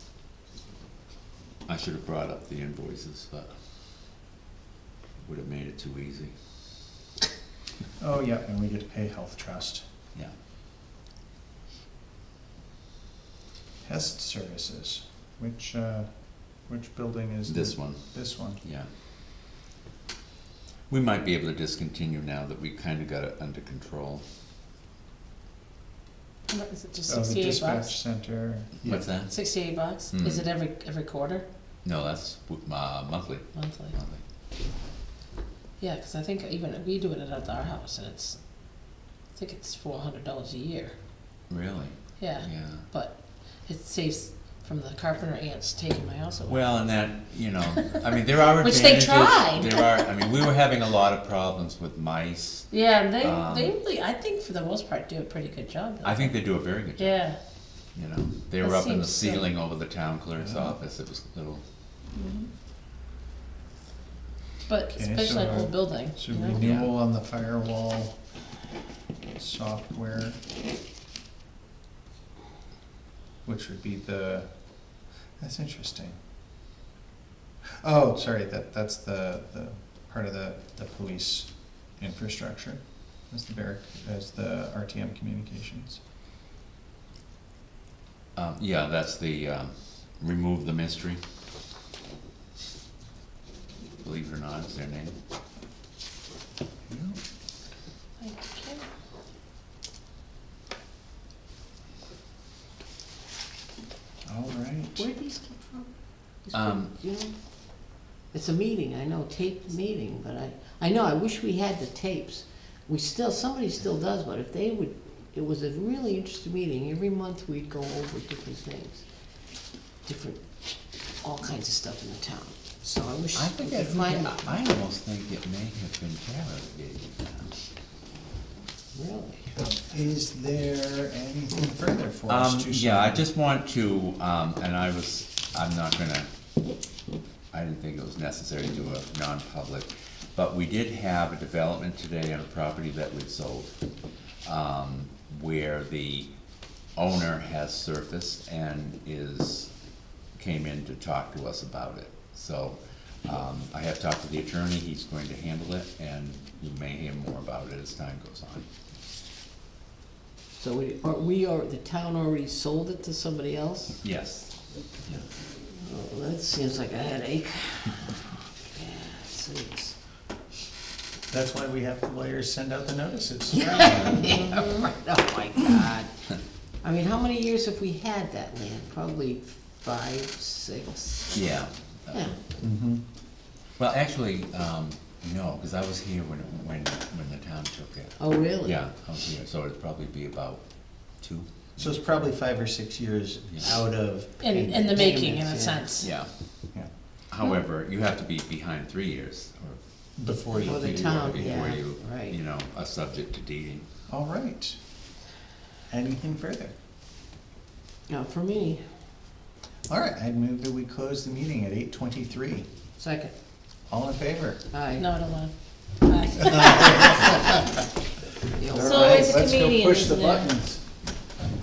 I should have brought up the invoices, but would have made it too easy, Oh, yeah, and we get to pay health trust. yeah. Pest services, which, uh, which building is? This the- one. This one. Yeah. We might be able to discontinue now that we kinda got it under control. How much Is it just Oh, the sixty-eight dispatch bucks? center. yeah. What's that? Sixty-eight bucks? Is Hmm. it every, every quarter, No, that's, w- uh, monthly, monthly? monthly. Yeah, 'cause I think even, we do it at our house and it's, I think it's four hundred dollars a year, Really? yeah. Yeah. But it saves from the carpenter ants taking my house away. Well, and that, you know, I mean, there are Which advantages. they tried. There are, I mean, we were having a lot of problems with mice. Yeah, and they, Um, they really, I think for the most part, do a pretty good job. I think they do a very good job, Yeah, you know. They That were up in the seems so. ceiling over the town clerk's Yeah. office. It was a little, but Okay, especially an so- old building, So you know? renewal on the firewall software. Which would be the, that's interesting. Oh, sorry, that, that's the, the part of the, the police infrastructure, is the barrack, is the RTM communications. um, yeah, that's the, um, remove the mystery. Believe it or not, is their name. Thank you. All right. Where did these come from? This Um, group, you know? It's a meeting, I know, taped meeting, but I, I know, I wish we had the tapes. We still, somebody still does, but if they would, it was a really interesting meeting, every month we'd go over different things. Different, all kinds of stuff in the town, so I wish I we think could find, I, I almost think it may have been Tara that gave you that. really. Is there anything further for Um, us to? yeah, I sign? just want to, um, and I was, I'm not gonna, I didn't think it was necessary to do a non-public, but we did have a development today on a property that we'd sold, um, where the owner has surfaced and is, came in to talk to us about it. So, um, I have talked to the attorney, he's going to handle it, and you may hear more about it as time goes on. So we, are, we are, the town already sold it to somebody else? Yes. Oh, that seems like a headache. Yeah, it seems. That's why we have the lawyers send out the notices. Yeah, right, oh my god. I mean, how many years have we had that land? Probably five, six? Yeah. Yeah, Mm-hmm. Well, actually, um, no, because I was here when, it- when, when the town took it. oh really? Yeah, I was here, so it'd probably be about two. So it's probably five or six years Yeah. out of. In, in the payment. making, in a Payments, yeah. sense. Yeah. Yeah, However, you have to be behind three years or. Before Well, you, the before you- town, before yeah, you, right. You know, are subject to deeding. all right. Anything further? Now, for me, All right, I'd move that we close the meeting at eight twenty-three. second, All in favor? aye. No, I don't want. Hi. The old- So always a comedian, isn't it?